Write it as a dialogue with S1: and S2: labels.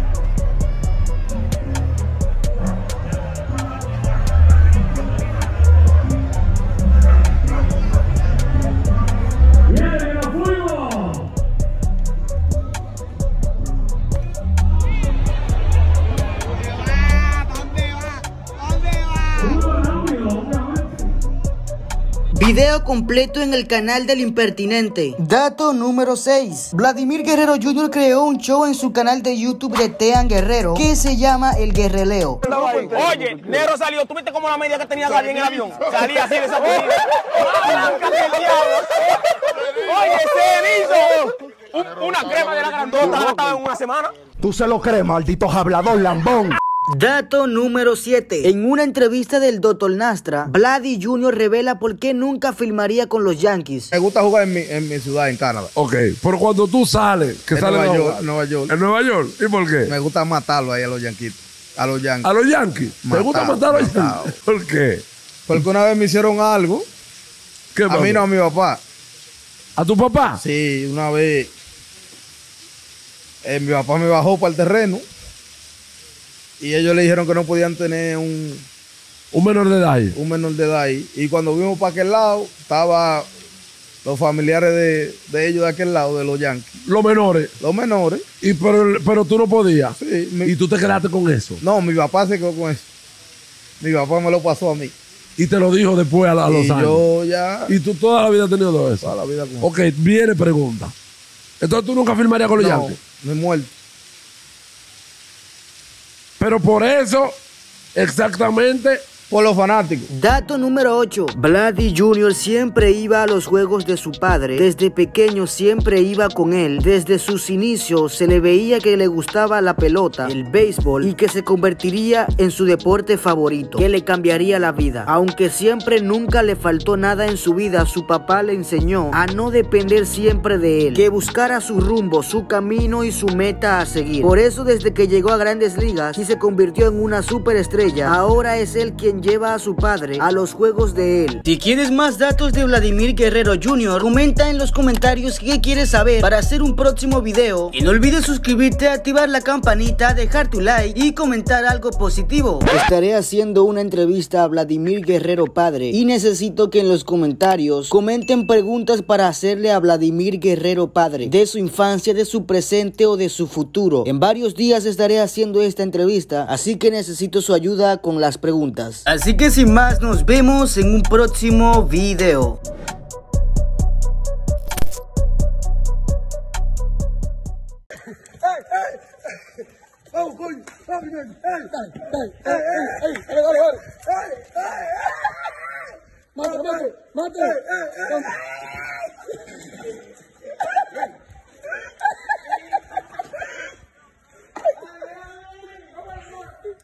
S1: Video completo en el canal del impertinente. Dato número 6. Vladimir Guerrero Jr. creó un show en su canal de YouTube de Tean Guerrero que se llama El Guerreleo.
S2: Oye, Nero salió, ¿tú viste como la media que tenía Gaby en el avión? Salía así de esa Oye, se hizo una crema de la grandota, estaba en una semana.
S3: Tú se lo crees, maldito hablador lambón.
S1: Dato número 7. En una entrevista del Dr. Nastra, Vladi Jr. revela por qué nunca filmaría con los Yankees.
S4: Me gusta jugar en mi, en mi ciudad, en Canadá.
S5: Ok, pero cuando tú sales, que
S4: En
S5: sales
S4: Nueva
S5: de
S4: York,
S5: jugar-
S4: Nueva York.
S5: ¿En Nueva York? ¿Y por qué?
S4: Me gusta matarlo ahí a los yanquitos. A los yankees.
S5: ¿A los Yankees? ¿Te gusta matar a los. Yankees? ¿Por qué?
S4: Porque una vez me hicieron algo.
S5: ¿Qué
S4: A mí no, a mi papá.
S5: ¿A tu papá?
S4: Sí, una vez. eh, mi papá me bajó para el terreno. Y ellos le dijeron que no podían tener un,
S5: Un menor de edad ahí.
S4: un menor de edad ahí. Y cuando vimos para aquel lado, estaba los familiares de, de ellos de aquel lado, de los yankees.
S5: Los menores.
S4: Los menores.
S5: Y pero, pero tú no podías.
S4: Sí, mi-
S5: Y tú te quedaste con eso.
S4: No, mi papá se quedó con eso. Mi papá me lo pasó a mí.
S5: Y te lo dijo después a, la- a los
S4: y
S5: años.
S4: yo ya.
S5: Y tú toda la vida has tenido todo eso.
S4: Toda la vida con
S5: Ok, viene pregunta. Entonces tú nunca firmarías con los
S4: no,
S5: Yankees.
S4: me he muerto.
S5: Pero por eso, exactamente,
S4: Por los fanáticos.
S1: Dato número 8. Vladi Jr. siempre iba a los juegos de su padre. Desde pequeño siempre iba con él. Desde sus inicios se le veía que le gustaba la pelota, el béisbol y que se convertiría en su deporte favorito, que le cambiaría la vida. Aunque siempre nunca le faltó nada en su vida, su papá le enseñó a no depender siempre de él, que buscara su rumbo, su camino y su meta a seguir. Por eso desde que llegó a grandes ligas y se convirtió en una superestrella, ahora es él quien lleva a su padre a los juegos de él. Si quieres más datos de Vladimir Guerrero Jr., comenta en los comentarios qué quieres saber para hacer un próximo video. Y no olvides suscribirte, activar la campanita, dejar tu like y comentar algo positivo. Estaré haciendo una entrevista a Vladimir Guerrero padre y necesito que en los comentarios comenten preguntas para hacerle a Vladimir Guerrero padre de su infancia, de su presente o de su futuro. En varios días estaré haciendo esta entrevista, así que necesito su ayuda con las preguntas. Así que sin más, nos vemos en un próximo video.